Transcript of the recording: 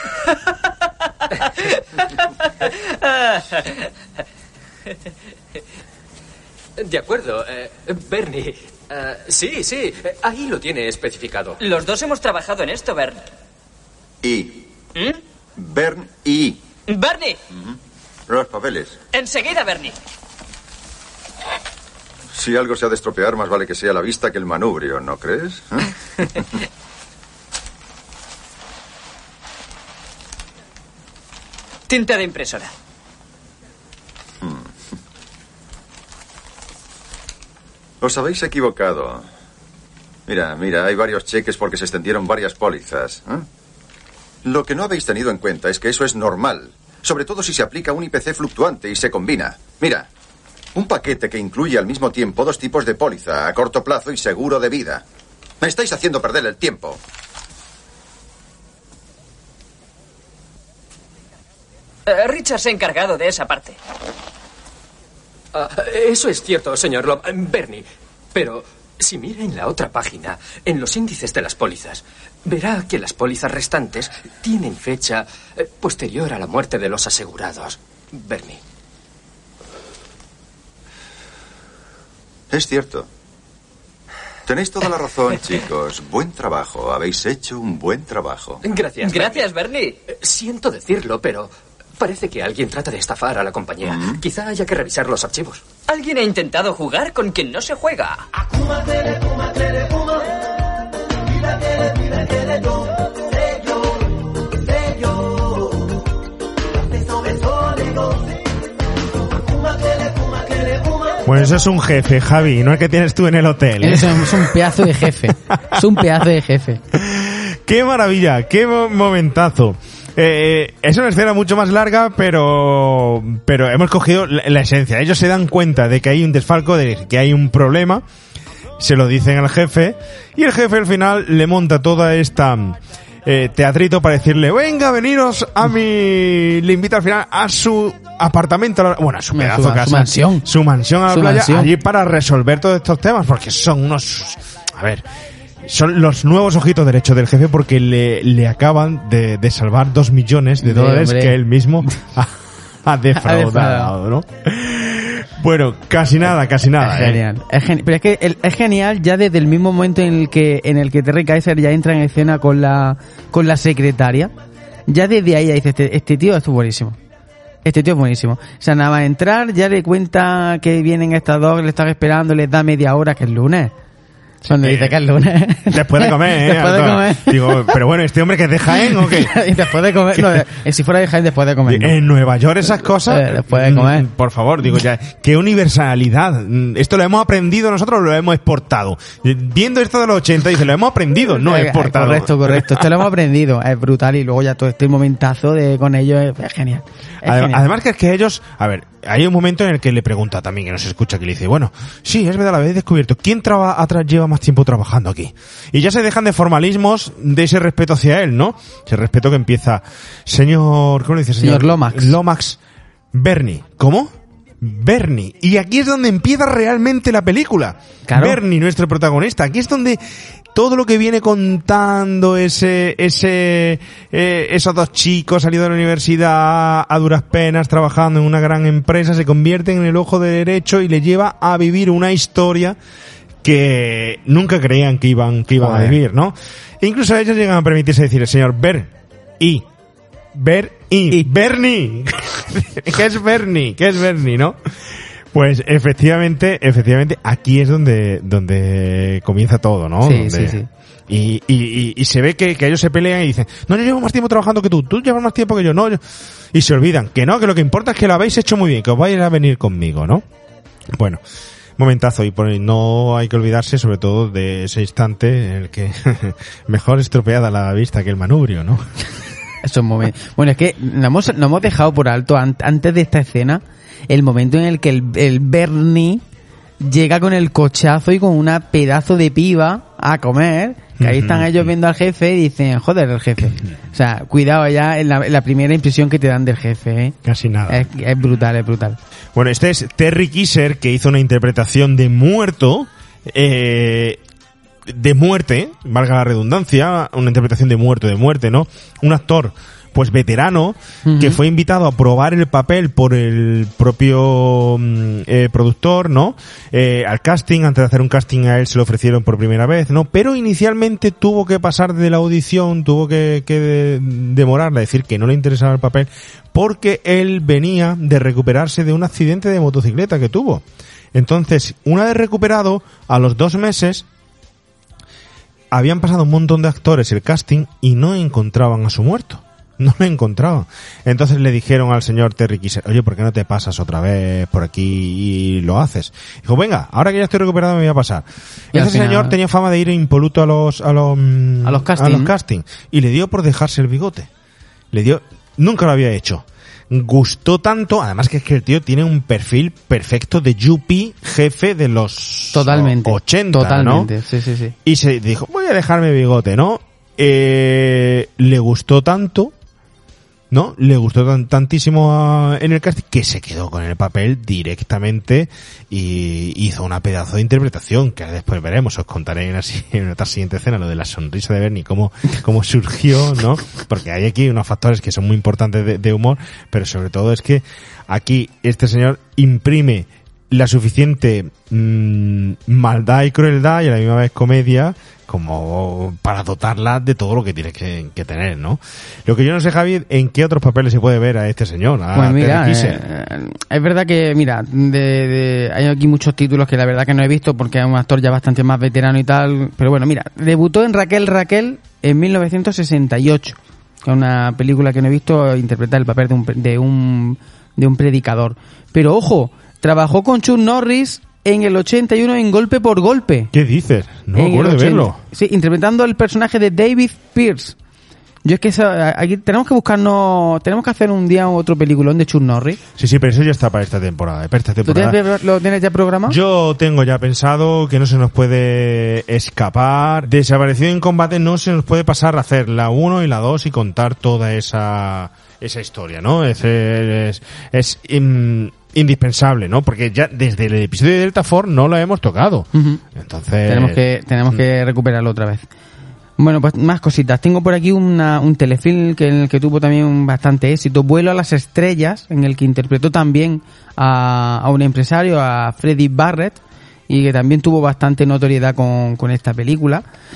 De acuerdo. eh, Bernie. eh, sí, sí. eh, ahí lo tiene especificado. Los dos hemos trabajado en esto, Bern. Y. ¿Mm? Bern y. ¡Bernie! Los papeles. Enseguida, Bernie. Si algo se ha de estropear, más vale que sea la vista que el manubrio, ¿no crees? ¿Eh? Tinta de impresora. Os habéis equivocado. Mira, mira, hay varios cheques porque se extendieron varias pólizas. ¿eh? Lo que no habéis tenido en cuenta es que eso es normal. Sobre todo si se aplica un IPC fluctuante y se combina. Mira, un paquete que incluye al mismo tiempo dos tipos de póliza, a corto plazo y seguro de vida. Me estáis haciendo perder el tiempo. Eh, Richard se ha encargado de esa parte. Ah, eso es cierto, señor Lop. Bernie. Pero si mira en la otra página, en los índices de las pólizas, verá que las pólizas restantes tienen fecha eh, posterior a la muerte de los asegurados. Bernie. Es cierto. Tenéis toda la razón, chicos. Buen trabajo. Habéis hecho un buen trabajo. Gracias. Gracias, Bernie. Eh, Siento decirlo, pero parece que alguien trata de estafar a la compañía. Quizá haya que revisar los archivos. Alguien ha intentado jugar con quien no se juega. Bueno, eso es un jefe, Javi, no el que tienes tú en el hotel. ¿eh? Es, es un pedazo de jefe. Es un pedazo de jefe. ¡Qué maravilla! ¡Qué mo- momentazo! Eh, es una escena mucho más larga, pero, pero hemos cogido la, la esencia. Ellos se dan cuenta de que hay un desfalco, de que hay un problema, se lo dicen al jefe, y el jefe al final le monta toda esta eh, teatrito para decirle, venga, veniros a mi... Le invita al final a su apartamento, a la- bueno, a su pedazo su- casa. su mansión. Su mansión a la Su playa, mansión. allí para resolver todos estos temas, porque son unos... A ver, son los nuevos ojitos derechos del jefe porque le, le acaban de, de salvar dos millones de dólares hombre. que él mismo ha, ha defraudado. ¿no? Bueno, casi nada, casi nada. Es ¿eh? genial. Es geni- pero es que el- es genial ya desde el mismo momento en el que en el que Terry Kaiser ya entra en escena con la con la secretaria. Ya desde ahí ya dice este, este tío es buenísimo. Este tío es buenísimo. O sea, nada más entrar, ya le cuenta que vienen estas dos, le están esperando, les da media hora, que es lunes. Cuando dice que es lunes. Después de comer, ¿eh? Después de comer. Digo, pero bueno, ¿este hombre que es de Jaén o qué? Y después de comer. No, eh, si fuera de Jaén, después de comer. no. En Nueva York esas cosas. Eh, después de comer. mm, Por favor, digo ya, qué universalidad. Mm, Esto lo hemos aprendido nosotros, lo hemos exportado. Eh, Viendo esto de los 80, dice, lo hemos aprendido, no Eh, exportado. Correcto, correcto. Esto lo hemos aprendido. Es brutal. Y luego ya todo este momentazo de con ellos es, es genial. Es Adem- genial. Además que es que ellos, a ver, hay un momento en el que le pregunta también, que no se escucha, que le dice, bueno, sí, es verdad, lo habéis descubierto. ¿Quién traba, atrás lleva más tiempo trabajando aquí? Y ya se dejan de formalismos de ese respeto hacia él, ¿no? Ese respeto que empieza, señor, ¿cómo le dice? Señor Lomax. Lomax Bernie. ¿Cómo? Bernie. Y aquí es donde empieza realmente la película. Claro. Bernie, nuestro protagonista. Aquí es donde todo lo que viene contando ese, ese, eh, esos dos chicos salidos de la universidad a duras penas trabajando en una gran empresa se convierten en el ojo de derecho y le lleva a vivir una historia que nunca creían que iban, que iban a vivir, ¿no? E incluso ellos llegan a permitirse decir, señor Ber y Ber y, Bernie. ¿Qué es Bernie? ¿Qué es Bernie, no? Pues efectivamente, efectivamente, aquí es donde, donde comienza todo, ¿no? Sí, Donde- sí, sí. Y, y, y, y se ve que, que ellos se pelean y dicen, no, yo llevo más tiempo trabajando que tú, tú llevas más tiempo que yo, no, yo-". y se olvidan, que no, que lo que importa es que lo habéis hecho muy bien, que os vais a venir conmigo, ¿no? Bueno, momentazo, y por, no hay que olvidarse sobre todo de ese instante en el que mejor estropeada la vista que el manubrio, ¿no? Esos momentos. Bueno, es que nos hemos, nos hemos dejado por alto an- antes de esta escena el momento en el que el, el Bernie llega con el cochazo y con una pedazo de piba a comer. Que ahí están ellos viendo al jefe y dicen, joder, el jefe. O sea, cuidado ya en la, en la primera impresión que te dan del jefe, ¿eh? Casi nada. Es, es brutal, es brutal. Bueno, este es Terry Kisser, que hizo una interpretación de muerto, eh, de muerte, valga la redundancia, una interpretación de muerto, de muerte, ¿no? Un actor pues veterano, que fue invitado a probar el papel por el propio mm, eh, productor, ¿no? Eh, al casting, antes de hacer un casting a él se lo ofrecieron por primera vez, ¿no? Pero inicialmente tuvo que pasar de la audición, tuvo que, que de- demorarla, decir que no le interesaba el papel, porque él venía de recuperarse de un accidente de motocicleta que tuvo. Entonces, una vez recuperado, a los dos meses, habían pasado un montón de actores el casting y no encontraban a su muerto. No lo encontraban. Entonces le dijeron al señor Terry Kisser, oye, ¿por qué no te pasas otra vez por aquí y lo haces? Dijo, venga, ahora que ya estoy recuperado me voy a pasar. Y Ese final- señor tenía fama de ir impoluto a los, a los, A los casting. a los casting. Y le dio por dejarse el bigote. Le dio, nunca lo había hecho. Gustó tanto, además que es que el tío tiene un perfil perfecto de Yuppie, jefe de los Totalmente. 80, ¿no? Totalmente, sí, sí, sí. Y se dijo, voy a dejarme bigote, ¿no? Eh, le gustó tanto, ¿no? Le gustó tan- tantísimo a- en el casting que se quedó con el papel directamente y hizo una pedazo de interpretación que después veremos, os contaré en, la si- en otra siguiente escena lo de la sonrisa de Bernie, cómo, cómo surgió, ¿no? Porque hay aquí unos factores que son muy importantes de humor, pero sobre todo es que aquí este señor imprime la suficiente mm, maldad y crueldad y a la misma vez comedia como para dotarla de todo lo que tiene que, que tener, ¿no? Lo que yo no sé, Javi, en qué otros papeles se puede ver a este señor, a Pues mira, eh, es verdad que, mira, de, de- hay aquí muchos títulos que la verdad que no he visto porque es un actor ya bastante más veterano y tal. Pero bueno, mira, debutó en Raquel Raquel en 1968, que es una película que no he visto interpretar el papel de un, de un, de un predicador. Pero ojo, trabajó con Chuck Norris en el 81 en Golpe por Golpe. ¿Qué dices? No me acuerdo de 80. verlo. Sí, interpretando el personaje de David Pierce. Yo es que esa- aquí tenemos que buscarnos, tenemos que hacer un día otro peliculón de Chuck Norris. Sí, sí, pero eso ya está para esta temporada, eh, para esta ¿Lo temporada. tienes, lo tienes ya programado? Yo tengo ya pensado que no se nos puede escapar. Desaparecido en combate no se nos puede pasar a hacer la 1 y la 2 y contar toda esa, esa historia, ¿no? Es, es, es in- indispensable, ¿no? Porque ya desde el episodio de Delta Force no lo hemos tocado. Entonces... Tenemos que, tenemos que recuperarlo otra vez. Bueno, pues más cositas. Tengo por aquí una, un telefilm que, en el que tuvo también bastante éxito. Vuelo a las estrellas, en el que interpretó también a, a un empresario, a Freddie Barrett, y que también tuvo bastante notoriedad con, con esta película.